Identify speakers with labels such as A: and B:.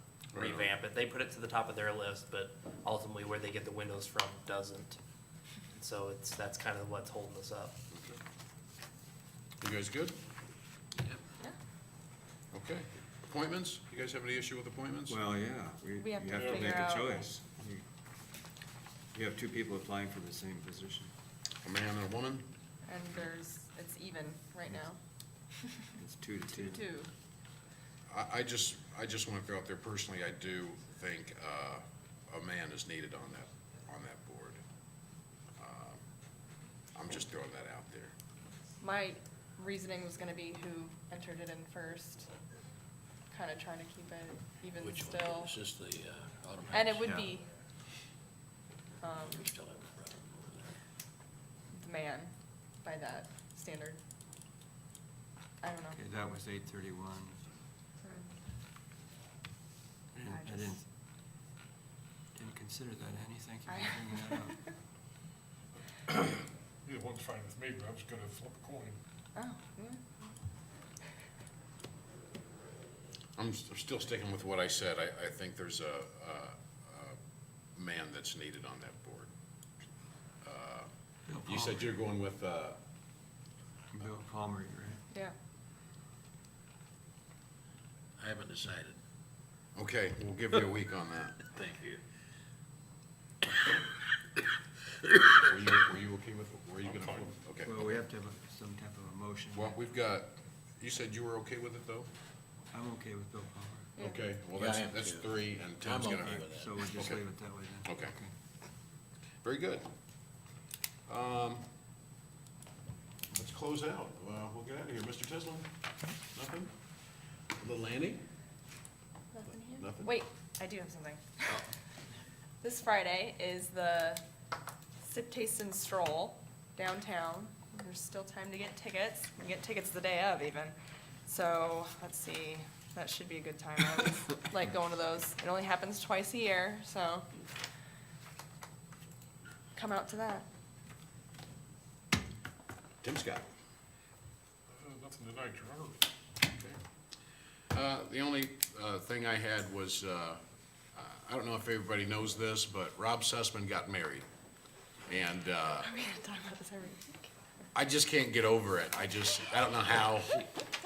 A: Right on.
B: revamp it. They put it to the top of their list, but ultimately where they get the windows from doesn't. So it's, that's kind of what's holding us up.
A: You guys good?
C: Yeah.
A: Okay. Appointments? You guys have any issue with appointments?
D: Well, yeah, we,
C: We
D: you
C: have
D: have
C: to
D: to
C: figure
D: make a
C: out-
D: choice. You- You have two people applying for the same position.
A: A man and a woman?
C: And there's, it's even right now,
D: It's two to
C: two,
D: two.
C: two.
A: I, I just, I just want to throw out there personally, I do think, uh, a man is needed on that, on that board. Um, I'm just throwing that out there.
C: My reasoning was gonna be who entered it in first, kinda trying to keep it even
E: Which one?
C: still.
E: Is this the uh, automatic?
C: And it would
D: Yeah.
C: be, um,
E: We still have a problem over there.
C: the man by that standard. I don't know.
D: Okay, that was eight thirty-one. I didn't,
C: I
D: I
C: just-
D: didn't, didn't consider that any, thank you
C: I-
D: for bringing that up.
F: Either one's fine with me, but I was gonna flip a coin.
C: Oh, yeah.
A: I'm s- still sticking with what I said. I, I think there's a, a, a man that's needed on that board. Uh,
D: Bill
A: You said
D: Palmer.
A: you're going with, uh,
D: Bill Palmer, right?
C: Yeah,
E: I haven't decided.
A: okay, we'll give you a week on that.
E: Thank you.
A: Were you, were you okay with, were you
F: I'm
A: gonna,
F: fine.
A: okay.
D: Well, we have to have a- some type of a motion.
A: Well, we've got, you said you were okay with it though?
D: I'm okay with Bill Palmer.
C: Yeah.
A: Okay, well,
E: Yeah, I
A: that's,
E: am
A: that's
E: too.
A: three and Tim's
E: I'm
A: gonna.
E: okay with that.
D: So we'll just
A: Okay.
D: leave it that way then.
A: Okay. Very good. Um, Let's close out. Well, We'll get out of here. Mr. Tisland? Nothing? Little Annie?
C: Nothing here?
A: Nothing?
C: Wait, I do have something. This Friday is the Sip Taste and Stroll downtown. There's still time to get tickets. You can get tickets the day of even. So, let's see, that should be a good time. I always like going to those. It only happens twice a year, so come out to that.
A: Tim Scott?
F: Uh, Nothing tonight, you're on.
A: Uh, The only uh, thing I had was, uh, I don't know if everybody knows this, but Rob Sussman got married. And uh,
C: Are we gonna talk about this every week?
A: I just can't get over it. I just, I don't know how,